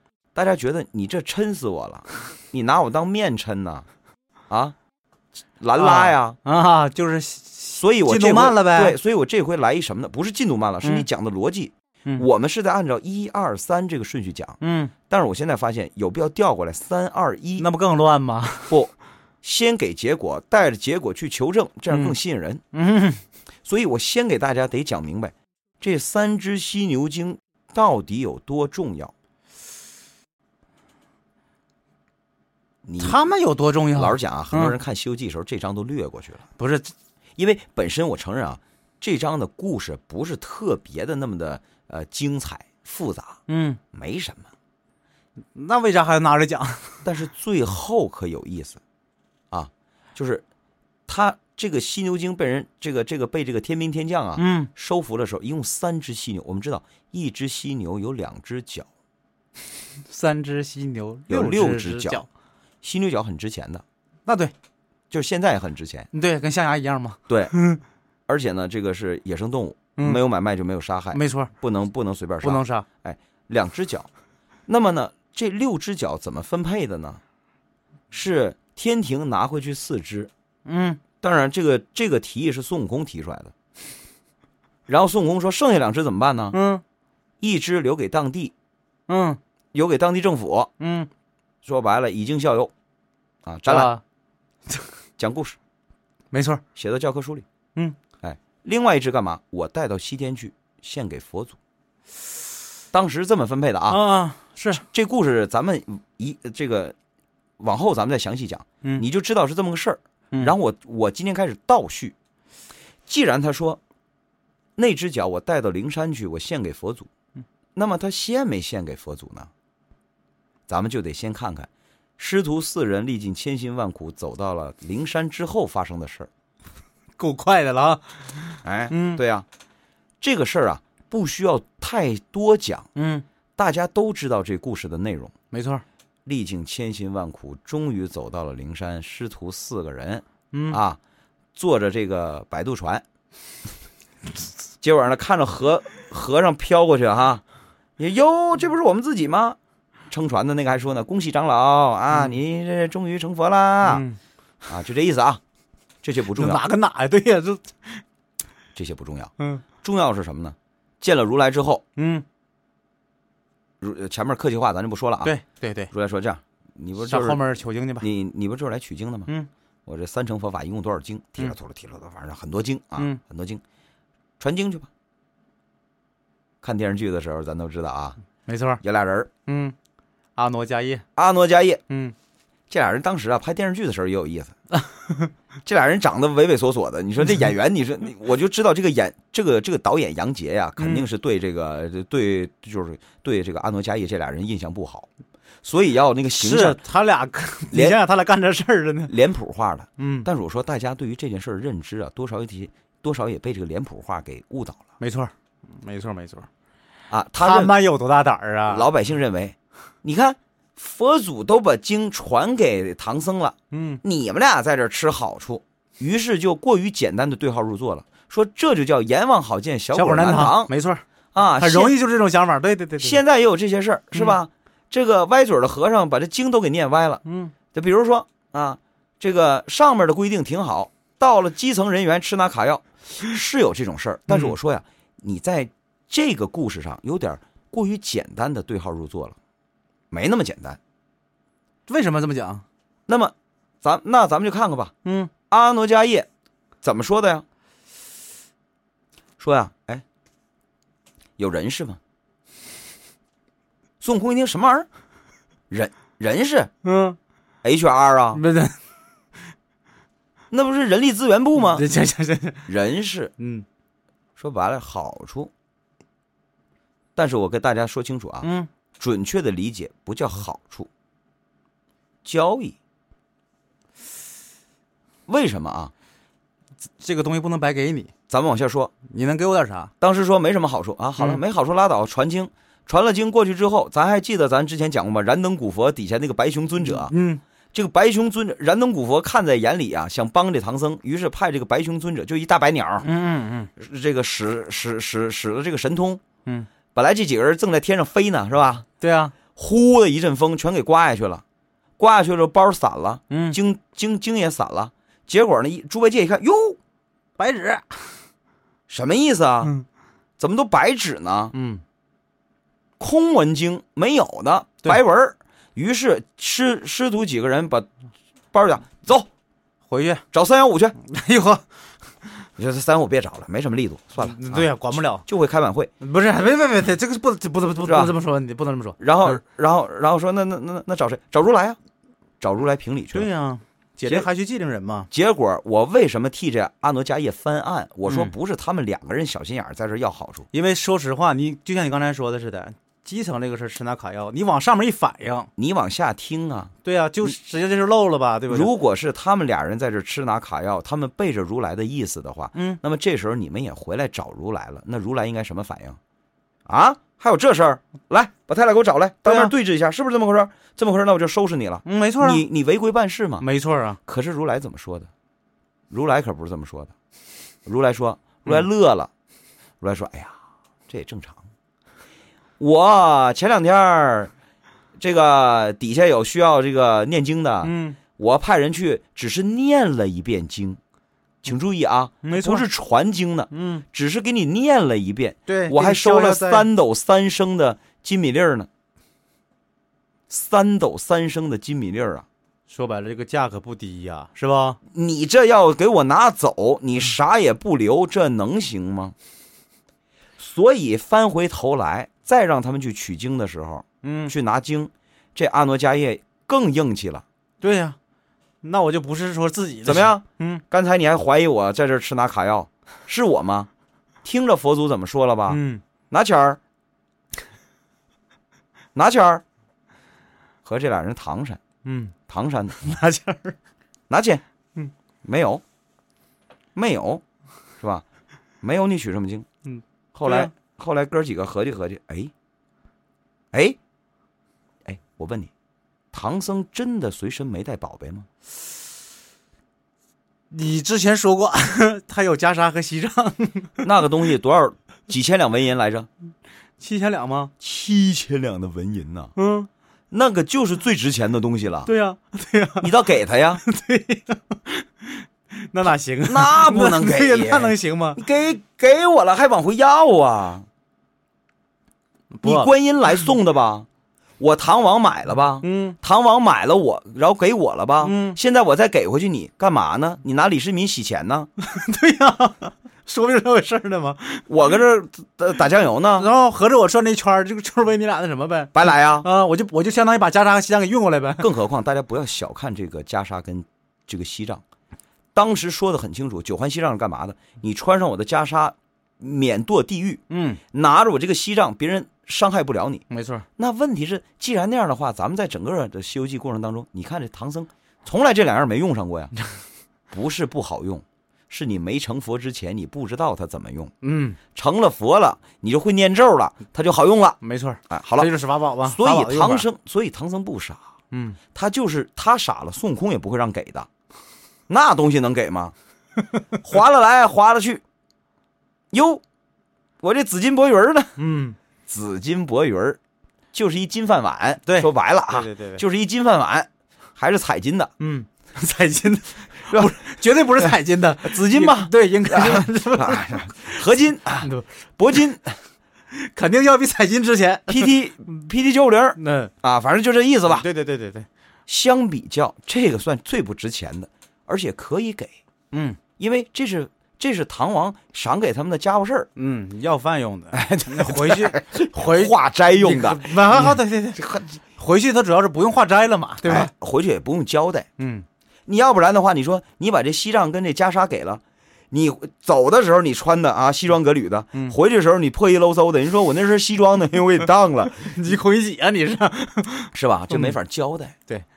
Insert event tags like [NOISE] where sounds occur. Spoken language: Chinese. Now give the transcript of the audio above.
大家觉得你这抻死我 [LAUGHS] 了，你拿我当面抻呐，啊，兰拉呀。啊，就是所以我这进度慢了呗回对，所以我这回来一什么呢？不是进度慢了，是你嗯讲的逻辑。嗯我们是在按照一二三这个顺序讲，嗯，但是我现在发现有必要调过来三二一，那不更乱吗？不先给结果，带着结果去求证，这样更吸引人。嗯所以我先给大家得讲明白，这三只犀牛精到底有多重要。你，他们有多重要？嗯老实讲啊，很多人看《西游记》的时候，这章都略过去了。不是，因为本身我承认啊，这章的故事不是特别的那么的呃精彩复杂，嗯，没什么，那为啥还要拿着讲？但是最后可有意思啊，就是他这个犀牛精被人这个这个被这个天兵天将啊、嗯，收服的时候，一共三只犀牛，我们知道一只犀牛有两只脚，三只犀牛，有六六只只脚，犀牛角很值钱的，那对就是现在也很值钱，对，跟象牙一样嘛，对，而且呢这个是野生动物，嗯没有啊买卖就没有杀害，没错，不能不能随便杀，不能杀。两只脚。那么呢，这六只脚怎么分配的呢？是天庭拿回去四只，嗯当然这个这个提议是孙悟空提出来的。然后孙悟空说：“剩下两只怎么办呢？嗯一只留给当地，嗯留给当地政府。嗯，说白了，以儆效尤，啊，展览啊讲故事，没错，写到教科书里。嗯，哎，另外一只干嘛？我带到西天去，献给佛祖。当时这么分配的啊。啊，是，这故事咱们一这个往后咱们再详细讲，嗯你就知道是这么个事儿。嗯然后我我今天开始倒叙，既然他说那只脚我带到灵山去，我献给佛祖，嗯那么他献没献给佛祖呢？咱们就得先看看师徒四人历尽千辛万苦走到了灵山之后发生的事儿。够快的了啊，哎，嗯对啊，这个事儿啊不需要太多讲，嗯，大家都知道这故事的内容。没错，历经千辛万苦，终于走到了灵山。师徒四个人，嗯啊，坐着这个摆渡船，结果呢，看着河河上飘过去哈，也哟，这不是我们自己吗？撑船的那个还说呢：“恭喜长老啊，你这终于成佛啦！”嗯啊，就这意思啊，这些不重要，哪跟哪呀？对呀，这，这些不重要，嗯重要是什么呢？见了如来之后，嗯，如前面客气话咱就不说了啊。，对对对，如来说这样，你不是上就是后面求经去吧，你你不就是来取经的吗？嗯，我这三乘佛法一共多少经？提了嗯吐了提了吐了，反正很多经啊，嗯很多经，传经去吧。看电视剧的时候，咱都知道啊，没错，有俩人儿，嗯，阿诺加一，阿诺迦叶，嗯，这俩人当时啊拍电视剧的时候也有意 [LAUGHS] 思，这俩人长得猥猥琐琐的，你说这演员，你说 [LAUGHS] 你我就知道这个演这个这个导演杨洁呀、肯嗯定是对这个对就是对这个阿诺迦叶这俩人印象不好，所以要那个形是象他俩，你连想想他俩干这事儿了呢，脸谱化的。嗯，但是我说，大家对于这件事儿认知啊，多少也提多少也被这个脸谱化给误导了没错，嗯没错没错，啊。他认们有多大胆儿啊？老百姓认为，你看佛祖都把经传给唐僧了，嗯，你们俩在这儿吃好处，于是就过于简单的对号入座了，说这就叫阎王好见小小鬼鬼难难挡没错，啊，很容易。易就是这种想法，对对对，嗯对现在也有这些事儿，是吧？这个歪嘴儿的和尚把这经都给念歪了。嗯就比如说啊，这个上面的规定挺好，到了基层人员吃拿卡 [LAUGHS] 要，是有这种事儿。但是嗯我说呀，你在这个故事上有点过于简单的对号入座了，没那么简单。为什么这么讲？那么，咱那咱们就看看吧，嗯，阿诺迦叶怎么说的呀？说呀，哎，有人是吗？孙悟空一听什么玩意儿？人人是嗯， HR 啊， [LAUGHS] 不是那不是人力资源部 [LAUGHS] 吗？这这这这这，人是嗯说白了好处，但是我跟大家说清楚啊，嗯，准确的理解不叫好处，交易。为什么啊？这个东西不能白给你，咱们往下说，你能给我点啥？当时说没什么好处啊，好了，嗯没好处拉倒，传经。传了经过去之后，咱还记得咱之前讲过吗？燃灯古佛底下那个白熊尊者啊，嗯，这个白熊尊者，燃灯古佛看在眼里啊，想帮这唐僧，于是派这个白熊尊者，就一大白鸟，嗯嗯这个使使使使了这个神通，嗯，本来这几个人正在天上飞呢，是吧？嗯，对啊，呼的一阵风，全给刮下去了。刮下去了，包散了，嗯，经经经也散了。结果呢，一猪八戒一看，哟，白纸，什么意思啊？嗯怎么都白纸呢？嗯，空文经没有的，对白文儿。于是师师徒几个人把包讲走回去，找三幺五去。哎呦呵，你说这三幺五别找了，没什么力度，算了。嗯对啊呀，管不了，就会开晚会。不是，别别别，别这个是不这不不不是吧能这么说，你不能这么说，然后是，然后，然后说那那那那找谁？找如来啊，找如来评理去了。对呀，解铃还须系铃人嘛，结果我为什么替这阿诺迦叶翻案？我说嗯不是他们两个人小心眼儿在这儿要好处，因为说实话，你就像你刚才说的似的，基层这个事儿吃拿卡要，你往上面一反应，你往下听啊。对啊，就直接这就漏了吧，对吧？如果是他们俩人在这儿吃拿卡要，他们背着如来的意思的话，嗯，那么这时候你们也回来找如来了，那如来应该什么反应？啊，还有这事儿？来，把他俩给我找来，当面对峙一下，是不是这么回事儿？这么回事儿，那我就收拾你了。嗯啊没错啊，你你违规办事嘛？没错啊，可是如来怎么说的？如来可不是这么说的。如来说，如来乐了，如来说：“哎呀，这也正常。我前两天儿这个底下有需要这个念经的，嗯，我派人去，只是念了一遍经，请注意啊，没错，不是传经的，嗯，哎只是给你念了一遍，对，我还收了三。三斗三升的金米粒儿呢。”三斗三升的金米粒儿啊！说白了，这个价可不低呀、是吧？你这要给我拿走，你嗯啥也不留，这能行吗？所以翻回头来，再让他们去取经的时候，嗯，去拿经，这阿傩迦叶更硬气了。对呀、那我就不是说自己的怎么样？啊事？嗯刚才你还怀疑我在这儿吃拿卡药，是我吗？听着佛祖怎么说了吧？嗯，拿钱儿，拿钱儿，和这俩人唐山，嗯， [LAUGHS] 唐山的拿钱儿，拿钱，嗯，没有，没有，是吧？没有你取什么经？嗯，后对来、呀后来哥几个合计合计，哎，哎，哎，我问你，唐僧真的随身没带宝 [LAUGHS] 贝吗？你之前说过他有袈裟和西藏，那个东西多少几千两纹银来着？七千两吗？七千两的纹银呐、嗯，那个就是最值钱的东西了。对呀、啊你倒给他 [LAUGHS] 呀，那哪行啊？那不能那给那那能行吗？你给给我了还往回要啊？你不观音来送的吧？我唐王买了吧？嗯， [LAUGHS] 唐王买了我，然后给我了吧？嗯现在我再给回去你干嘛呢？你拿李世民洗钱呢？对呀、说不定还有事儿呢嘛。我搁这儿打打酱油呢，然后合着我转这一圈儿，这个就是为你俩那什么呗。白来啊！啊，我就我就相当于把袈裟和西藏给运过来呗。更何况大家不要小看这个袈裟跟这个西藏，当时说的很清楚，九环西藏是干嘛的？你穿上我的袈裟，免堕地狱；嗯，拿着我这个西藏，别人伤害不了你。没错。那问题是，既然那样的话，咱们在整个的《西游记》过程当中，你看这唐僧，从来这两样没用上过 [LAUGHS] 呀，不是不好用，是你没成佛之前你不知道它怎么用，嗯，成了佛了，你就会念咒了，它就好用了。没错。哎，好了这，就是法宝吧。所法宝以一会儿唐，僧，所以唐僧不傻，嗯，他就是他傻了，孙悟空也不会让给的，那东西能给吗？ [LAUGHS] 划了来划了去，哟，我这紫金箔鱼儿呢？嗯，紫金箔鱼儿就是一金饭碗，对说白了啊，对对对对就是一金饭碗，还是彩金的， [LAUGHS] 嗯，彩金的，不是，绝对不是彩 [LAUGHS] 金的，紫金吧，对，应该是哎啊合金、啊不铂 [LAUGHS] 金、 [LAUGHS] 肯定要比彩金值钱。 PT、PT 九五零那啊，反正就这意思吧。嗯对对对对对，相比较，这个算最不值钱的，而且可以给，嗯因为这是这是唐王赏给他们的家伙事儿，嗯，要饭用的， [LAUGHS] 那回去嗯回化斋用的，，完好对对对，回去他主要是不用化斋了嘛，对吧哎？回去也不用交代。嗯，你要不然的话，你说你把这西藏跟这袈裟给了，你走的时候你穿的啊西装革履的，嗯回去的时候你破衣漏搜的，人说我那身西装呢，因为我给你当 [LAUGHS] 了， [LAUGHS] 你回几啊？你是是吧？这没法交代。嗯对，